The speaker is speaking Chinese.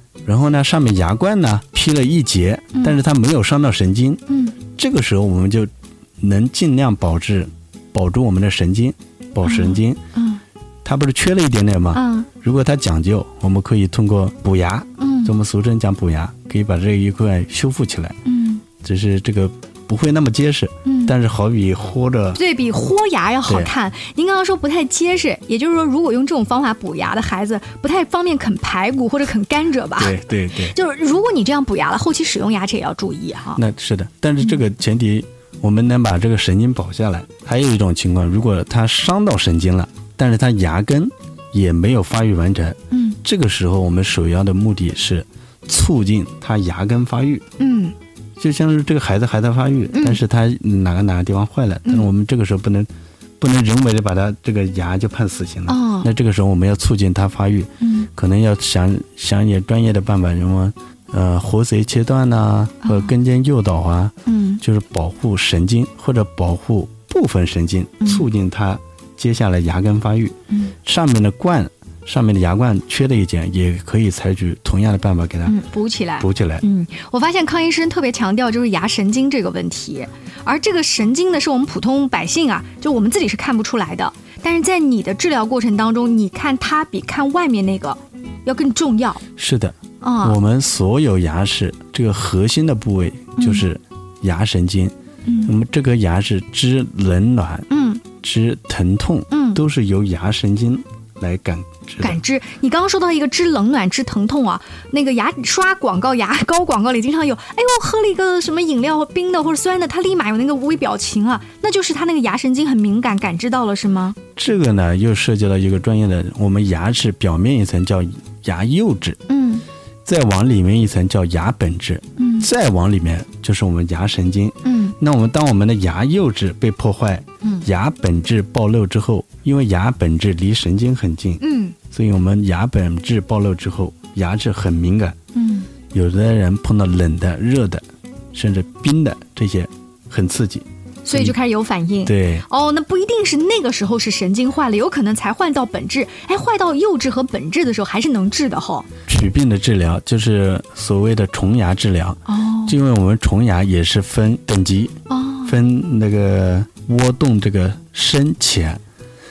然后呢，上面牙冠呢劈了一截，但是它没有伤到神经。嗯这个时候我们就能尽量保质，保住我们的神经，保神经。嗯它不是缺了一点点吗？嗯如果它讲究，我们可以通过补牙，嗯就我们俗称讲补牙，可以把这一块修复起来。嗯只是这个不会那么结实，嗯，但是好比豁着。对比豁牙要好对看。您刚刚说不太结实，也就是说，如果用这种方法补牙的孩子，不太方便啃排骨或者啃甘蔗吧？对对对，就是如果你这样补牙了，后期使用牙齿也要注意哈。那是的，但是这个前提，我们能把这个神经保下来。还有一种情况，如果它伤到神经了，但是它牙根也没有发育完成，嗯这个时候我们首要的目的是促进它牙根发育。嗯就像是这个孩子还在发育，嗯但是他哪个哪个地方坏了，但是我们这个时候不能不能人为的把他这个牙就判死刑了。啊嗯那这个时候我们要促进它发育，嗯可能要想想一点专业的办法，什么呃喉髓切断呐、啊或者根尖诱导啊，嗯就是保护神经或者保护部分神经嗯，促进它接下来牙根发育。嗯上面的冠，上面的牙冠缺了一点，也可以采取同样的办法给它嗯，补起来。补起来。嗯，我发现康医生特别强调就是牙神经这个问题，而这个神经呢，是我们普通百姓啊，就我们自己是看不出来的。但是在你的治疗过程当中，你看它比看外面那个要更重要是的，啊我。们所有牙齿这个核心的部位就是牙神经。那嗯么这个牙是知冷暖、嗯知疼痛，嗯，都是由牙神经来感知的。感知。你刚刚说到一个知冷暖、知疼痛啊，那个牙刷广告、牙膏广告里经常有，哎呦，喝了一个什么饮料或冰的或者酸的，他立马有那个微表情啊，那就是他那个牙神经很敏感，感知到了是吗？这个呢，又涉及到一个专业的，我们牙齿表面一层叫牙釉质，嗯再往里面一层叫牙本质，嗯再往里面就是我们牙神经。嗯那我们当我们的牙釉质被破坏，嗯牙本质暴露之后，因为牙本质离神经很近，嗯所以我们牙本质暴露之后，牙齿很敏感。嗯有的人碰到冷的、热的，甚至冰的这些，很刺激。所以就开始有反应。嗯对，哦，那不一定是那个时候是神经坏了，有可能才换到本质。哎，坏到幼稚和本质的时候还是能治的哈。龋病的治疗就是所谓的虫牙治疗，哦就因为我们虫牙也是分等级，哦，分那个窝洞这个深浅。